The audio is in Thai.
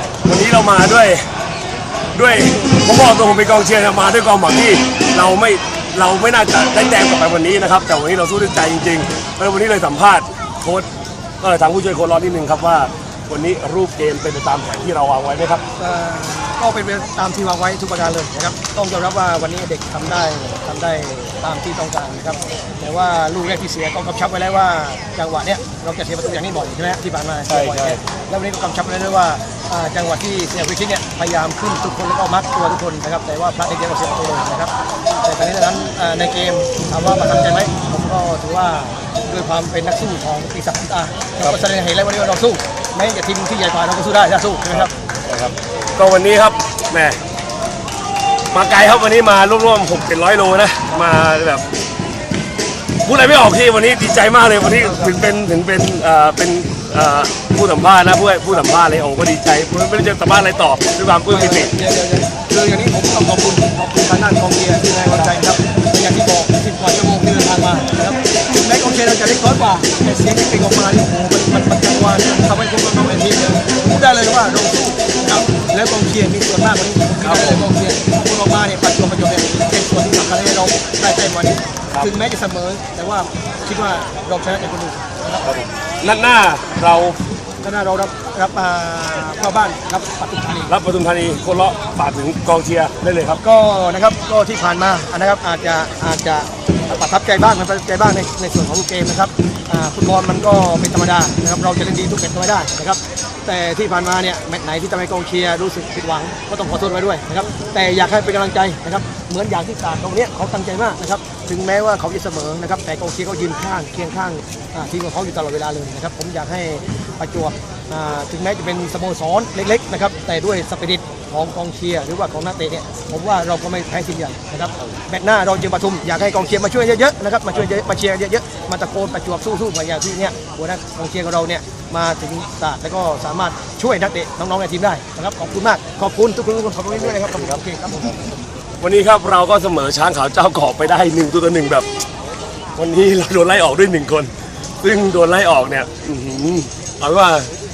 วันนี้เรามาด้วยด้วยผมบอกตัวผมเป็นกองเชียร์นะมาด้วยความหวังที่เราไม่เราไม่น่าจะได้แต้มกลับไปวันนี้นะครับ แต่วันนี้เราสู้ด้วยใจจริงๆแล้ววันนี้เลยสัมภาษณ์โค้ชเออทางผู้ช่วยโค้ชรอนิดนึงครับว่า วันนี้รูปเกมเป็นไปตามแผนที่เราวางไว้ไหมครับเอ่อก็เป็นไปตามที่วางไว้ทุกประการเลยนะครับต้องยอมรับว่าวันนี้เด็กทำได้ทำได้ตามที่ต้องการนะครับแต่ว่าลูกแรกที่เสียก็กำชับไว้แล้วว่าจังหวะเนี้ยเราจะเสียประตูอย่างนี้บ่อยใช่ไหมที่ผ่านมาใช่บ่อยใช่แล้ววันนี้ก็กำชับไว้ด้วยว่าอ่าจังหวะที่เสียฟรีคิกเนี่ยพยายามขึ้นทุกคนแล้วก็มัดตัวทุกคนนะครับแต่ว่าพลาดในเกมเราเสียประตูเลยนะครับแต่ตอนนี้ดังนั้นเอ่อ ในเกมถามว่าประทับใจไหมผมก็ถือว่าด้วยความเป็นนักสู้ของปีศาจพิตาก็แสดงให้เห็นแล้ววันนี้ว่าเราสู้แม้จะทีมที่ใหญ่กว่าเราก็สู้ได้ถ้าสู้นะครับนะครับก็วันนี้ครับแหมมาไกลครับวันนี้มาร่วมๆผมเป็นร้อยโลนะมาแบบพูดอะไรไม่ออกที่วันนี้ดีใจมากเลยวันนี้ถึงเป็นถึงเป็นเอ่อเป็นเอ่อผู้สัมภาษณ์นะผู้ผู้สัมภาษณ์เลยโอ้ก็ดีใจไม่รู้จะสัมภาษณ์อะไรต่อด้วยความปลื้มปิติเดี๋ยวเดี๋ยวเดี๋ยวคืออย่างนี้ผมต้องขอบคุณขอบคุณทางด้านกองเชียร์ที่ให้กำลังใจ ยร์เราจะเล็กน้อยกว่าแต่เสียงที่เป็นออกมาเนี่ยโอ้โหมันมันมันกังวานทำให้พวกเราในทีมเนี่ยพูดได้เลยว่าเราสู้นะครับแล้วกองเชียร์มีส่วนมากกว่านี้คิดได้เลยกองเชียร์คุณออกมาเนี่ยปัจจุบันประโยชน์เนี่ยเป็นส่วนที่สำคัญให้เราได้แต้มวันนี้ถึงแม้จะเสมอ แต่ว่าคิดว่าเราชนะในคนอื่นนะครับนัดหน้าเราก็น่าเรารับรับมาเข้าบ้านรับปทุมธานีรับปทุมธานีโคนเลาะฝากถึงกองเชียร์ได้เลยครับ ก็นะครับก็ที่ผ่านมานะครับอาจจะอาจจะ ประทับใจบ้างไม่ประทับใจบ้างในในส่วนของลูกเกมนะครับฟุตบอลมันก็เป็นธรรมดานะครับเราจะเล่นดีทุกแมตช์ก็ไม่ได้นะครับแต่ที่ผ่านมาเนี่ยแมตช์ไหนที่ทำให้กองเชียร์รู้สึกผิดหวังก็ต้องขอโทษไว้ด้วยนะครับแต่อยากให้เป็นกำลังใจนะครับเหมือนอย่างที่ตาดตรงนี้เขาตั้งใจมากนะครับถึงแม้ว่าเขาจะเสมอนะครับแต่กองเชียร์เขายืนข้างเคียงข้างทีมของเขาอยู่ตลอดเวลาเลยนะครับผมอยากให้ประจวบ ถึงแม้จะเป็นสโมสรเล็กๆนะครับแต่ด้วยสปิริตของกองเชียร์หรือว่าของนักเตะเนี่ยผมว่าเราก็ไม่แพ้ทีมใหญ่นะครับแมตช์หน้าเราเจอปทุมอยากให้กองเชียร์มาช่วยเยอะๆนะครับมาช่วยเยอะมาเชียร์เยอะๆมาตะโกนประจวบสู้ๆมาอย่างที่เนี่ยหัวหน้ากองเชียร์ของเราเนี่ยมาถึงตาดแล้วก็สามารถช่วยนักเตะน้องๆในทีมได้นะครับขอบคุณมากขอบคุณทุกคนทุกคนขอบคุณด้วยนะครับขอบคุณครับโอเคครับวันนี้ครับเราก็เสมอช้างขาวเจ้าเกาะไปได้หนึ่งตัวต่อหนึ่งแบบ วันนี้เราโดนไล่ออกด้วยหนึ่งคน ซึ่งโดนไล่ออกเนี่ยหือเอาว่า